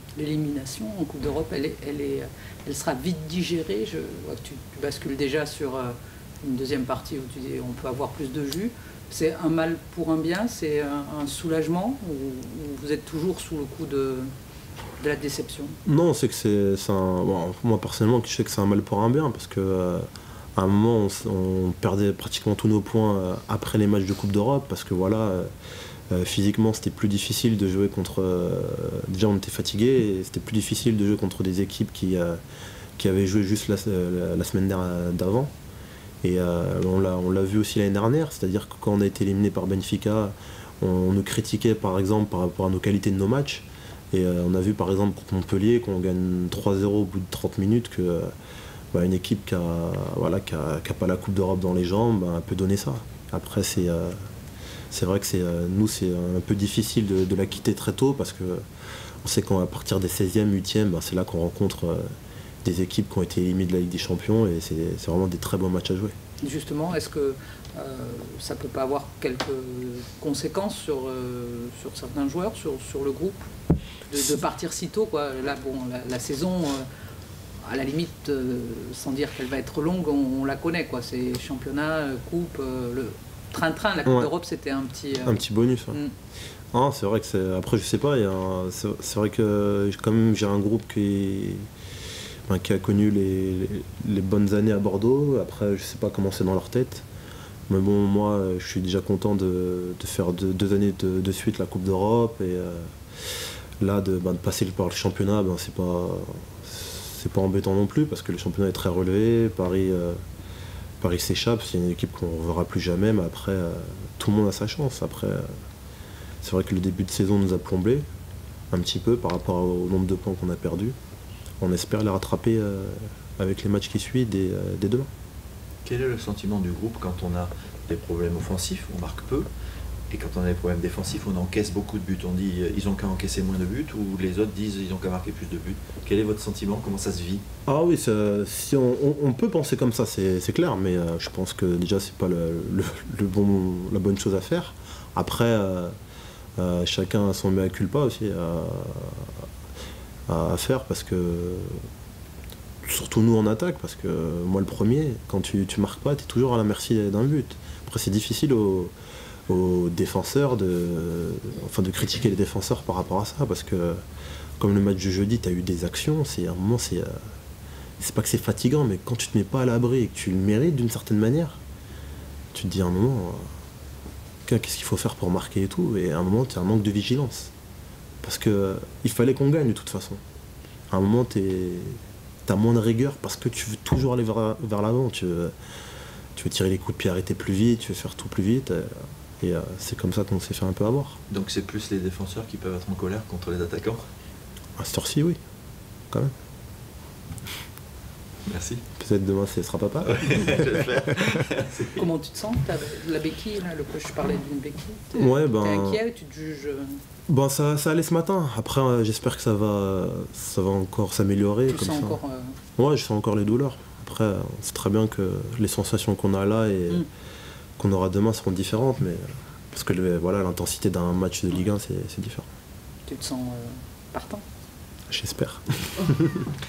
L'élimination en Coupe d'Europe, elle, est, elle, est, elle sera vite digérée. Je vois que tu, bascules déjà sur une deuxième partie où tu dis on peut avoir plus de jus c'est un mal pour un bien, c'est un, soulagement? Ou, vous êtes toujours sous le coup de, la déception? Non, c'est que c'est un. moi personnellement, je sais que c'est un mal pour un bien parce que euh, à un moment, on, perdait pratiquement tous nos points euh, après les matchs de Coupe d'Europe parce que voilà. Euh, physiquement, c'était plus difficile de jouer contre. déjà, on était fatigué et c'était plus difficile de jouer contre des équipes qui, qui avaient joué juste la semaine d'avant. Et euh, on l'a vu aussi l'année dernière, c'est-à-dire que quand on a été éliminé par Benfica, on, nous critiquait par exemple par rapport à nos qualités de nos matchs. Et euh, on a vu par exemple contre Montpellier, qu'on gagne 3-0 au bout de 30 minutes, que euh, bah, une équipe qui n'a voilà, pas la Coupe d'Europe dans les jambes bah, peut donner ça. Après, c'est c'est vrai que c'est nous, c'est un peu difficile de, la quitter très tôt parce que on sait qu'à partir des 16e, 8e, bah, c'est là qu'on rencontre des équipes qui ont été éliminées de la Ligue des Champions et c'est vraiment des très bons matchs à jouer. justement, est-ce que ça ça peut pas avoir quelques conséquences sur, sur certains joueurs, sur, sur le groupe? De, partir si tôt quoi. Là, bon, la, saison, à la limite, sans dire qu'elle va être longue, on, la connaît. quoi. C'est championnat, coupe, le train-train, la Coupe d'Europe, c'était un petit... Un petit bonus. Mm. Ah, c'est vrai que c'est. Après, je sais pas, c'est vrai que quand même j'ai un groupe qui, ben, qui a connu les, bonnes années à Bordeaux. Après, je sais pas comment c'est dans leur tête. Mais bon, moi, je suis déjà content de, faire deux, années de, suite la Coupe d'Europe. Et euh, là, de, ben, de, passer par le championnat, ben, c'est pas. C'est pas embêtant non plus parce que le championnat est très relevé. Paris, euh, Paris s'échappe, c'est une équipe qu'on ne verra plus jamais, mais après, euh, tout le monde a sa chance. Après, c'est vrai que le début de saison nous a plombé un petit peu par rapport au nombre de points qu'on a perdus. On espère les rattraper euh, avec les matchs qui suivent dès, euh, dès, demain. Quel est le sentiment du groupe quand on a des problèmes offensifs, on marque peu, et quand on a des problèmes défensifs, on encaisse beaucoup de buts. On dit euh, ils ont qu'à encaisser moins de buts, ou les autres disent ils ont qu'à marquer plus de buts. Quel est votre sentiment? Comment ça se vit? Ah oui, si on, peut penser comme ça, c'est clair, mais je pense que déjà c'est pas le, bon, la bonne chose à faire. Après, euh, chacun a son mea culpa aussi à, faire parce que surtout nous en attaque parce que moi le premier quand tu, tu marques pas tu es toujours à la merci d'un but. Après c'est difficile aux, défenseurs de enfin de critiquer les défenseurs par rapport à ça parce que comme le match du jeudi tu as eu des actions c'est un moment c'est euh, c'est pas que c'est fatigant mais quand tu te mets pas à l'abri et que tu le mérites d'une certaine manière tu te dis à un moment qu'est-ce qu'il faut faire pour marquer et tout. Et à un moment, tu as un manque de vigilance. Parce que il fallait qu'on gagne de toute façon. À un moment, tu as moins de rigueur parce que tu veux toujours aller vers, vers l'avant. Tu veux, tu veux tirer les coups de pied arrêter plus vite, tu veux faire tout plus vite. Et, euh, c'est comme ça qu'on s'est fait un peu avoir. Donc c'est plus les défenseurs qui peuvent être en colère contre les attaquants À cette heure-ci, oui. Quand même. Merci. Peut-être demain, ce sera papa. Comment tu te sens La béquille, là, le coach parlait d'une béquille. Ouais, ben. inquiet tu te juges euh, Bon, ça, ça allait ce matin. Après, euh, j'espère que ça va, ça va encore s'améliorer. Tu sens encore. Euh, ouais, je sens encore les douleurs. Après, c'est très bien que les sensations qu'on a là et mm. Qu'on aura demain seront différentes, mais parce que voilà, l'intensité d'un match de Ligue 1, c'est différent. Tu te sens partant? J'espère.